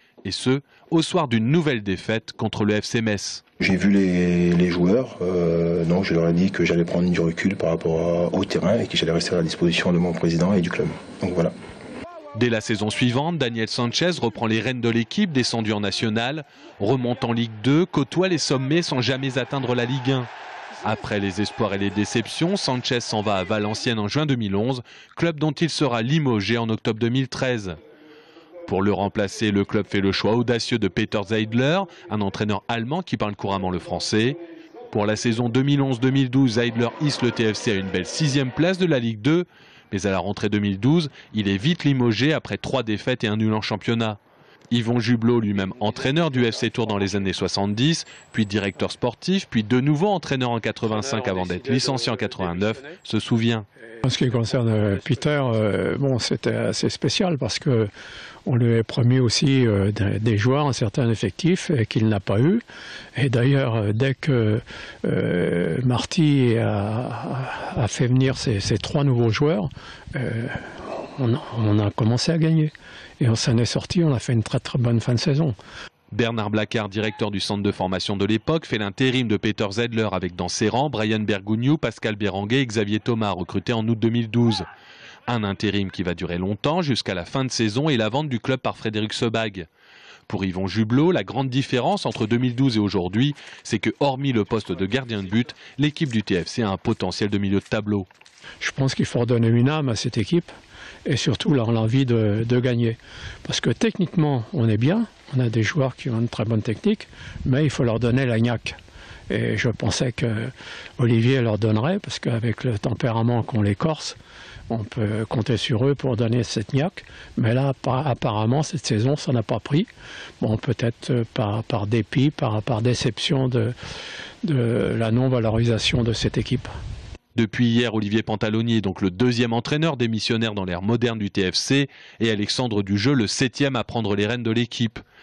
Et ce, au soir d'une nouvelle défaite contre le FC Metz. J'ai vu les, joueurs, euh, donc je leur ai dit que j'allais prendre du recul par rapport au terrain et que j'allais rester à la disposition de mon président et du club. Donc voilà. Dès la saison suivante, Daniel Sanchez reprend les rênes de l'équipe descendue en national, remonte en Ligue 2, côtoie les sommets sans jamais atteindre la Ligue 1. Après les espoirs et les déceptions, Sanchez s'en va à Valenciennes en juin 2011, club dont il sera limogé en octobre 2013. Pour le remplacer, le club fait le choix audacieux de Peter Zeidler, un entraîneur allemand qui parle couramment le français. Pour la saison 2011-2012, Zeidler hisse le TFC à une belle sixième place de la Ligue 2, mais à la rentrée 2012, il est vite limogé après trois défaites et un nul en championnat. Yvon Jublot, lui-même entraîneur du FC Tour dans les années 70, puis directeur sportif, puis de nouveau entraîneur en 85 avant d'être licencié en 89, se souvient. En ce qui concerne euh, Peter, euh, bon, c'était assez spécial parce que on lui a promis aussi euh, des joueurs, un certain effectif qu'il n'a pas eu. Et d'ailleurs, dès que Marty a, fait venir ces, trois nouveaux joueurs, on, on, a commencé à gagner. Et on s'en est sorti, on a fait une très très bonne fin de saison. Bernard Blacard, directeur du centre de formation de l'époque, fait l'intérim de Peter Zedler avec dans ses rangs Brian Bergugnou, Pascal Béranguet et Xavier Thomas, recrutés en août 2012. Un intérim qui va durer longtemps jusqu'à la fin de saison et la vente du club par Frédéric Sebag. Pour Yvon Jublot, la grande différence entre 2012 et aujourd'hui, c'est que hormis le poste de gardien de but, l'équipe du TFC a un potentiel de milieu de tableau. Je pense qu'il faut redonner une âme à cette équipe et surtout l'envie de, de gagner. Parce que techniquement, on est bien, on a des joueurs qui ont une très bonne technique, mais il faut leur donner la gnaque. Et je pensais que Olivier leur donnerait, parce qu'avec le tempérament qu'ont les Corses, on peut compter sur eux pour donner cette gnaque. Mais là, apparemment, cette saison, ça n'a pas pris. Bon, peut-être par, par, dépit, par, déception de la non-valorisation de cette équipe. Depuis hier, Olivier Pantalonier, donc le deuxième entraîneur démissionnaire dans l'ère moderne du TFC, et Alexandre Dujeu, le septième à prendre les rênes de l'équipe.